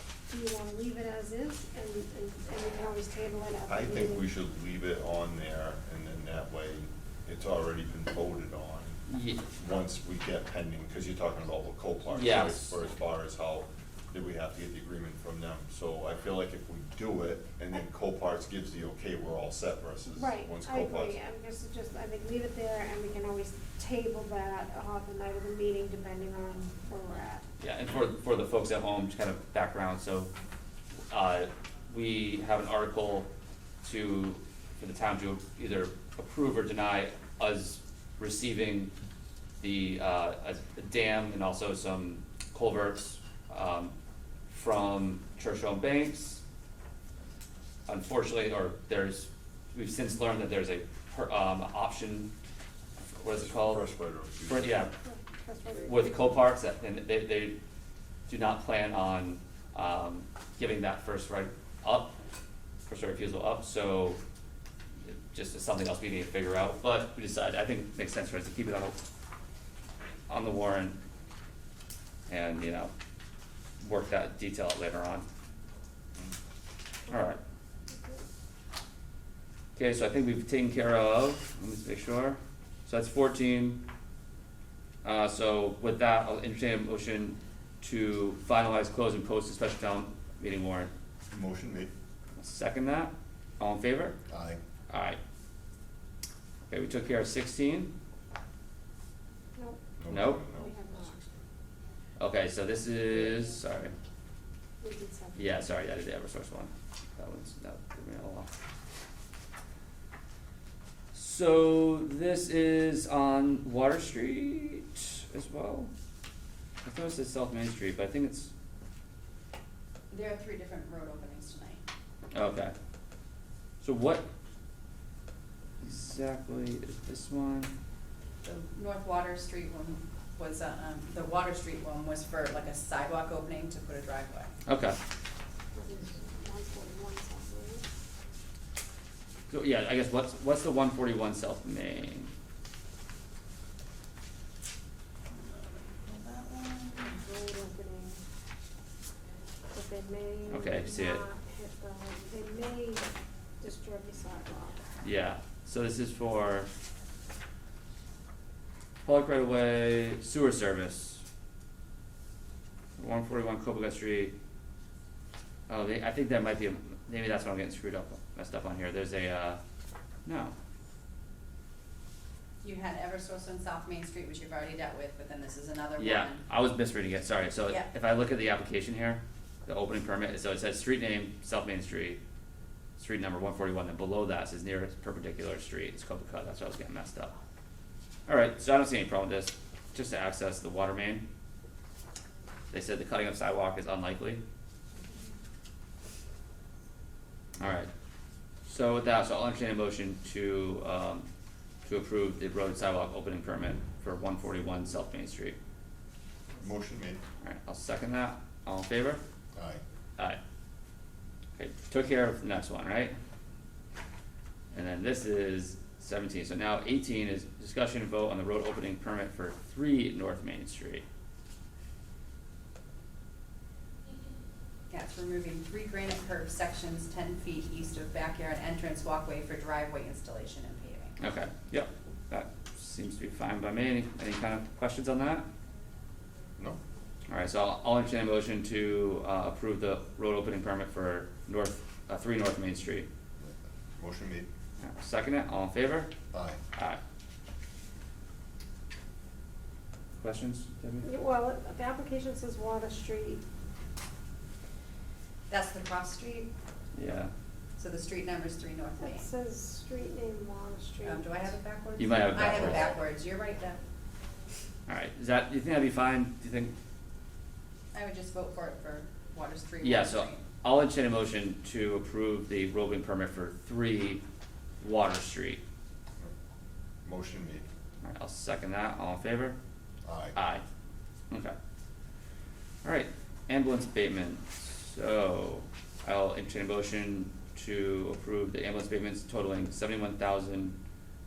do you wanna leave it as is, and, and, and we can always table it at the I meeting? think we should leave it on there, and then that way, it's already been voted on, ye- once we get pending, because you're talking about what Copart Yes. choice for as far as how, did we have to get the agreement from them? So I feel like if we do it, and then Copart's gives the okay, we're all set versus Right, once I agree, Copart's. I'm just, just, I think leave it there, and we can always table that on the night of the meeting, depending on where we're at. yeah, and for, for the folks at home, just kind of background, so, uh, we have an article to, for the town to either approve or deny us receiving the, uh, a a dam and also some culverts, um, from Churchill and Banks, unfortunately, or there's, we've since learned that there's a, per- um, option, what is it called? First right of For- refusal. yeah, That's what we- with Coparks, that- and they, they do not plan on, um, giving that first right up, first right refusal up, so it just is something else we need to figure out, but we decided, I think it makes sense for us to keep it on, the- on the warrant and, you know, work that detail out later on. Alright. Okay, so I think we've taken care of, let me just make sure, so that's fourteen. Uh, so with that, I'll entertain a motion to finalize, close, and post a special town meeting warrant. Motion made. Second that, all in favor? Aye. Alright. Okay, we took care of sixteen, Nope. Nope. We have not. okay, so this is, sorry, We did seven. yeah, sorry, that is the Eversource one, that one's, that threw me all off. So this is on Water Street as well, I thought it said South Main Street, but I think it's, There are three different road openings tonight. Okay. So what exactly is this one? The North Water Street one was, uh, um, the Water Street one was for like a sidewalk opening to put a driveway. Okay, One forty-one, something. so yeah, I guess what's, what's the one forty-one South Main? road opening. But they may. Okay, I see it. not hit the- they may disturb the sidewalk. Yeah, so this is for public right of way sewer service. One forty-one Copacabana Street. Oh, they, I think that might be, a- maybe that's what I'm getting screwed up, messed up on here, there's a, uh, no, You had Eversource on South Main Street, which you've already dealt with, but then this is another one. Yeah, I was misreading it, sorry, so Yeah. if I look at the application here, the opening permit, so it says street name, South Main Street, street number one forty-one, then below that says nearest perpendicular street, it's Copacut, that's why I was getting messed up. Alright, so I don't see any problem with this, just to access the water main. They said the cutting of sidewalk is unlikely. Alright, so with that, so I'll entertain a motion to, um, to approve the road sidewalk opening permit for one forty-one South Main Street. Motion made. Alright, I'll second that, all in favor? Aye. Aye. Okay, took care of the next one, right? And then this is seventeen, so now eighteen is discussion and vote on the road opening permit for three North Main Street. Yeah, it's removing three granite curved sections ten feet east of backyard entrance walkway for driveway installation and paving. Okay, yep, that seems to be fine by me, any, any kind of questions on that? No? Alright, so I'll, I'll entertain a motion to, uh, approve the road opening permit for North, uh, three North Main Street. Motion made. Alright, Second it, all in favor? Aye. Aye. Questions, Debbie? Yeah, Well, it- the application says Water Street, That's the cross street, Yeah, so the street number's three North Main. it says street name Water Street. Um, do I have it backwards? You might have it I have backwards. it backwards, you're right, Deb. alright, is that, you think that'd be fine, do you think? I would just vote for it for Water Street, Yeah, Water so Street. I'll entertain a motion to approve the roving permit for three Water Street. Motion made. Alright, I'll second that, all in favor? Aye. Aye. Okay. Alright, ambulance abatement, so I'll entertain a motion to approve the ambulance abatements totaling seventy-one thousand